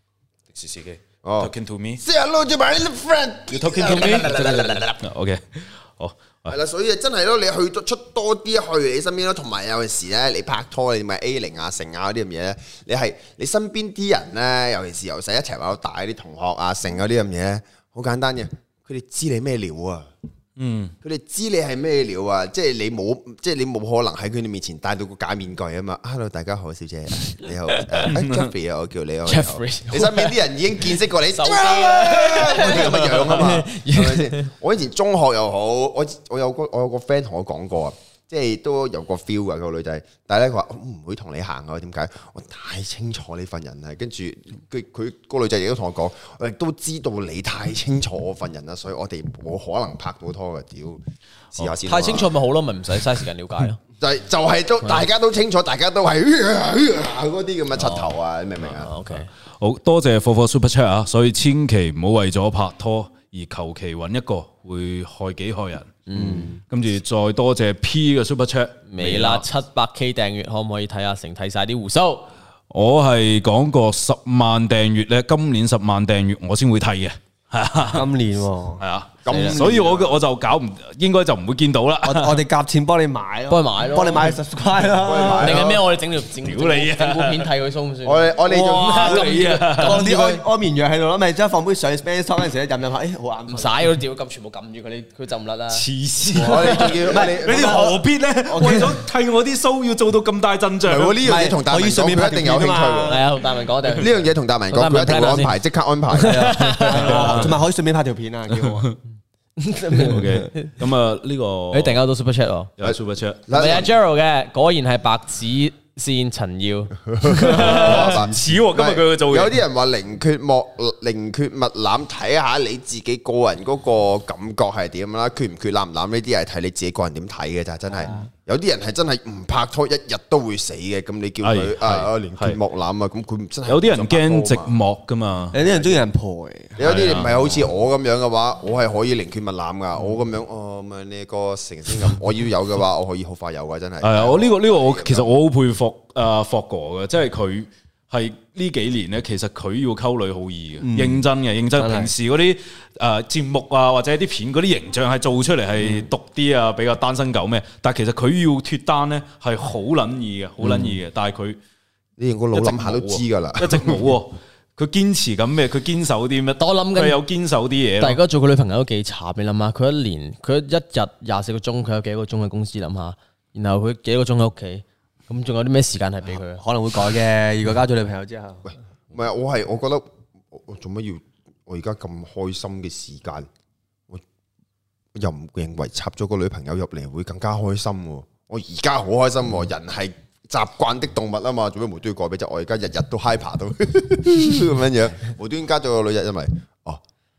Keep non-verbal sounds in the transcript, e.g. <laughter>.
士司機哦，Talking to Say hello to my little friend。<laughs> <laughs> me，You talking to me？OK，好，系啦，所以真係咯，你去多出多啲去你身邊咯，同埋有陣時咧，你拍拖你咪 A 零啊、成啊嗰啲咁嘢咧，你係你身邊啲人咧，尤其是由細一齊玩到大啲同學啊、成嗰啲咁嘢咧，好簡單嘅，佢哋知你咩料啊，嗯，佢哋知你係咩料啊，即係你冇，即係你冇可能喺佢哋面前戴到個假面具啊嘛。Hello，大家好，小姐，你好，Jeffrey 啊，我叫你啊，我叫 Jeffrey 你身邊啲人已經見識過你手機啊嗰啲咁嘅樣啊 <laughs> 嘛，係咪先？我以前中學又好，我我有個我有個 friend 同我講過啊，即係都有個 feel 嘅個女仔，但係咧佢話我唔會同你行啊，點解？我太清楚你份人啦，跟住佢佢個女仔亦都同我講，我亦都知道你太清楚我份人啦，所以我哋冇可能拍到拖嘅，屌試下先哦啊嘛。太清楚咪好咯，咪唔使嘥時間了解咯。就係就係都大家都清楚，大家都係 <laughs> 嗰啲咁嘅柒頭啊，你明唔明啊啊？ OK，好多謝貨貨 Super Chat 啊！所以千祈唔好為咗拍拖而求其揾一個，會害己害人。嗯，跟住再多謝 P 嘅 Super Chat，微辣七百 K 訂閱，可唔可以睇下成睇晒啲胡哦鬚？我係講過十萬訂閱咧，今年十萬訂閱我先會睇嘅，今年 <laughs> 喎我係啊，今年啊所以我嘅我就搞唔，應該就唔會見到啦。我哋夾錢幫你買咯，幫你買咯幫你買 subscribe <laughs> 啦。定係咩？我哋整條整屌你啊整部片睇佢鬆唔鬆？我哋我哋哇仲啊咁熱放咁啲熱佢安安眠藥喺度啦，咪即係放杯水 Space Talk 嗰陣時咧飲飲下，誒好眼唔使嗰啲屌咁全部撳住佢，你佢就唔甩啦。黐線，我哋仲要我哋你哋啊何必咧？為咗替我啲 show 要做到咁大陣 <laughs> 仗？我呢樣嘢同大文講，佢一定有興趣係喎。啊，大文講定呢樣嘢同大文講，佢一定會安排，即刻安 <laughs> 排。瞓，同埋可以順便拍條片啊，叫 <laughs> 我。 OK，咁啊呢個誒，突然間到 super chat 喎，又係 Super Chat。唔係啊 Gerald 嘅，果然係白紙線陳耀，唔似喎今日佢嘅造型有啲人話寧缺莫寧缺勿濫，睇下你自己個人嗰個感覺係點啦，缺唔缺濫唔濫呢啲係睇你自己個人點睇嘅咋，真係。有啲人係真係唔拍拖一日都會死嘅，咁你叫係佢係啊啊寧缺係莫濫啊，咁佢真係有啲人唔想拍驚拖嘛寂寞噶嘛，有啲人中意人陪，有啲啊唔係好似我咁樣嘅話，我係可以寧缺勿濫嗯噶。我咁樣，哦咁樣呢個成先咁，我要有嘅話，我可以好快有噶，真係。係啊！我呢個呢個我其實我好佩服啊霍哥嘅，即係佢係呢幾年咧，其實佢要溝女好易嗯嘅，認真嘅認真。真係平時嗰啲誒節目啊，或者啲片嗰啲形象係做出嚟嗯係毒啲啊，比較單身狗咩？但係其實佢要脱單咧係好撚易嘅，好嗯撚易嘅。但係佢你用個腦諗下都知㗎啦。一直冇啊喎，佢堅持緊咩？佢堅守啲咩？我諗緊佢有堅守啲嘢咯。但係而家做佢女朋友都幾慘，你諗下，佢一年佢一日廿四個鐘，佢有幾多個鐘喺公司諗下，然後佢幾多個鐘喺屋企，咁仲有啲咩時間係俾佢啊？可能會改嘅。如果交咗女朋友之後， <laughs> 喂，唔係我係我覺得我我做乜要我而家咁開心嘅時間，我又唔認為插咗個女朋友入嚟會更加開心喎。我而家好開心嗯喎，人係習慣的動物啊嘛，做咩無端端改俾啫？我而家日日都 hyper 到 <laughs> 咁樣樣，無端端加咗個女人，因為哦。